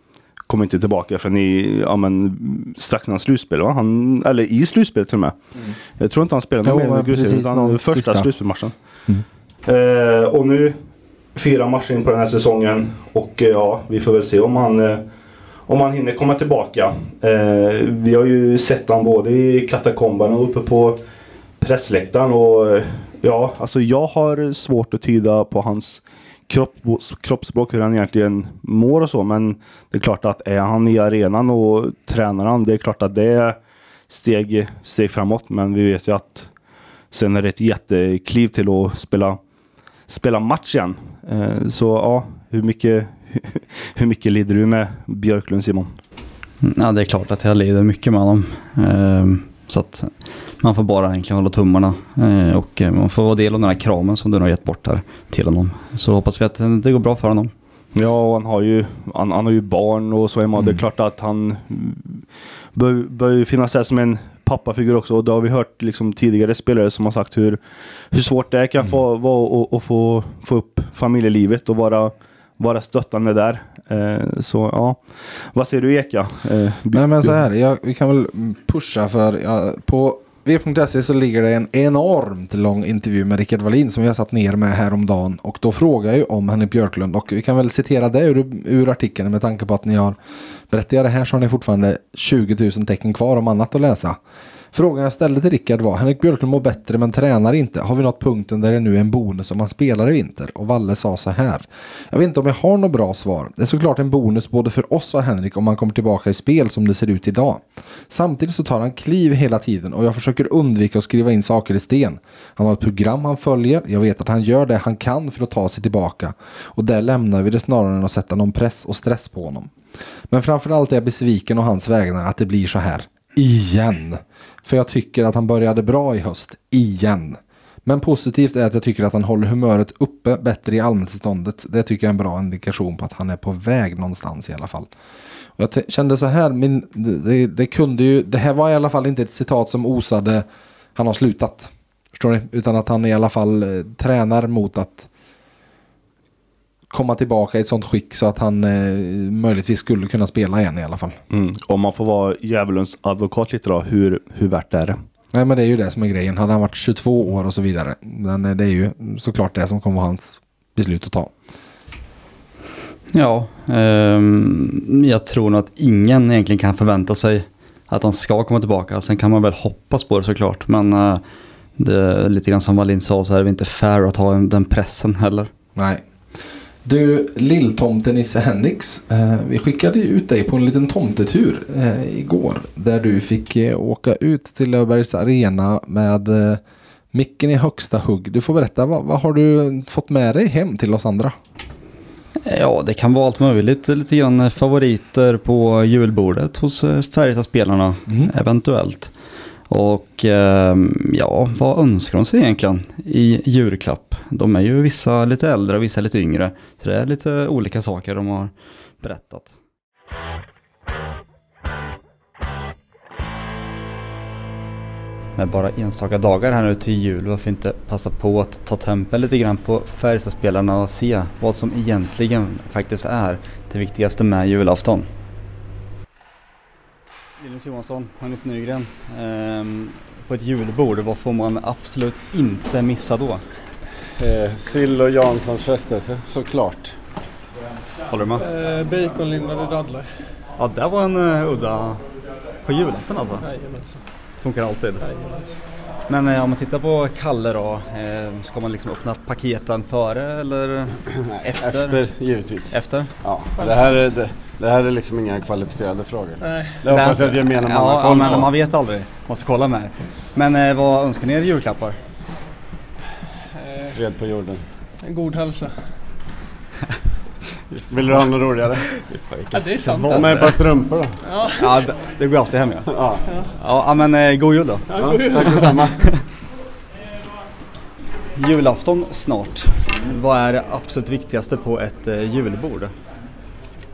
Kommer inte tillbaka förrän i, ja, men, strax innan slutspel. Va? Han, eller i slutspelet till och med. Jag tror inte han spelade Jo, någon mer än utan någon första sista. slutspelsmatchen. Mm. Eh, och nu fyra matcher in på den här säsongen. Och eh, ja, vi får väl se om han, eh, om han hinner komma tillbaka. Eh, vi har ju sett han både i katakomberna och uppe på pressläktaren. Och eh, ja, alltså jag har svårt att tyda på hans kropp, kroppsspråk hur han egentligen mår och så. Men det är klart att är han i arenan och tränar han, det är klart att det är steg, steg framåt. Men vi vet ju att sen är det ett jättekliv till att spela, spela match igen. Eh, så ja, hur mycket, hur mycket lider du med Björklund Simon? Mm, ja, det är klart att jag lider mycket med honom. Eh, så att man får bara egentligen hålla tummarna eh, och eh, man får vara del av den här kramen som du har gett bort här till honom. Så hoppas vi att det går bra för honom. Ja, och han har ju, han, han har ju barn och så är man. Det är Mm. klart att han mm, bör, bör ju finnas där som en pappafigur också. Och det har vi hört liksom tidigare spelare som har sagt hur, hur svårt det kan få vara att- att få, få upp familjelivet och vara, vara stöttande där. Eh, så ja, vad säger du Eka? Eh, Nej men så här, jag, vi kan väl pusha för, ja, på v.se så ligger det en enormt lång intervju med Rickard Wallin som vi har satt ner med häromdagen. Och då frågar jag ju om Henrik Björklund och vi kan väl citera det ur, ur artikeln med tanke på att ni har, berättar jag det här så har ni fortfarande 20 000 tecken kvar om annat att läsa. Frågan jag ställde till Rickard var Henrik Björklund mår bättre men tränar inte. Har vi nått punkten där det nu är en bonus om han spelar i vinter? Och Valle sa så här. Jag vet inte om jag har något bra svar. Det är såklart en bonus både för oss och Henrik om han kommer tillbaka i spel som det ser ut idag. Samtidigt så tar han kliv hela tiden och jag försöker undvika att skriva in saker i sten. Han har ett program han följer. Jag vet att han gör det han kan för att ta sig tillbaka. Och där lämnar vi det snarare än att sätta någon press och stress på honom. Men framförallt är jag besviken å hans vägnar att det blir så här. Igen. För jag tycker att han började bra i höst. Igen. Men positivt är att jag tycker att han håller humöret uppe bättre i allmäntillståndet. Det tycker jag är en bra indikation på att han är på väg någonstans i alla fall. Och jag kände så här, min, det, det kunde ju, det här var i alla fall inte ett citat som osade han har slutat. Förstår ni? Utan att han i alla fall eh, tränar mot att komma tillbaka i ett sånt skick så att han eh, möjligtvis skulle kunna spela igen i alla fall. Mm. Om man får vara djävulens advokat lite då, hur, hur värt är det? Nej men det är ju det som är grejen. Hade han varit 22 år och så vidare. Men eh, det är ju såklart det som kommer vara hans beslut att ta. Ja, ehm, jag tror nog att ingen egentligen kan förvänta sig att han ska komma tillbaka. Sen kan man väl hoppas på det såklart. Men eh, det lite grann som Wallin sa så är det inte fair att ha den pressen heller. Nej. Du, lilltomten Nisse Henriks. Eh, vi skickade ju ut dig på en liten tomtetur eh, igår. Där du fick eh, åka ut till Löfbergs Arena med eh, micken i högsta hugg. Du får berätta, vad, vad har du fått med dig hem till oss andra? Ja, det kan vara allt möjligt. Lite grann favoriter på julbordet hos eh, Färjestadspelarna Mm. eventuellt. Och ehm, ja, vad önskar de sig egentligen i julklapp? De är ju vissa lite äldre och vissa lite yngre. Så det är lite olika saker de har berättat. Med bara enstaka dagar här nu till jul, varför inte passa på att ta tempen lite grann på Färjestadspelarna och se vad som egentligen faktiskt är det viktigaste med julafton. Linus Johansson, Magnus Nygren. Ehm, på ett julbord, vad får man absolut inte missa då? Eh, sill och Janssons frestelse, såklart. Håller du med? Eh, baconlindade dadlar. Ja, det var en uh, udda på julafton alltså. Jajamensan. Funkar alltid. Jajamensan. Men eh, om man tittar på Kalle då, eh, ska man liksom öppna paketen före eller efter? Efter, givetvis. Efter? Ja, det här, är, det, det här är liksom inga kvalificerade frågor. Nej. Det hoppas jag att gemene man har ja, koll men på. man vet aldrig. Måste kolla med. Men eh, vad önskar ni er julklappar? Fred på jorden. en god hälsa. Vill du ha något roligare? Ja, det är sant. Ta med ett par strumpor då. Ja, Ja, det, det går alltid hem ja. Ja, Ja, ja men eh, god jul då. ja, ja god jul. tack detsamma. Julafton snart. Vad är det absolut viktigaste på ett eh, julbord?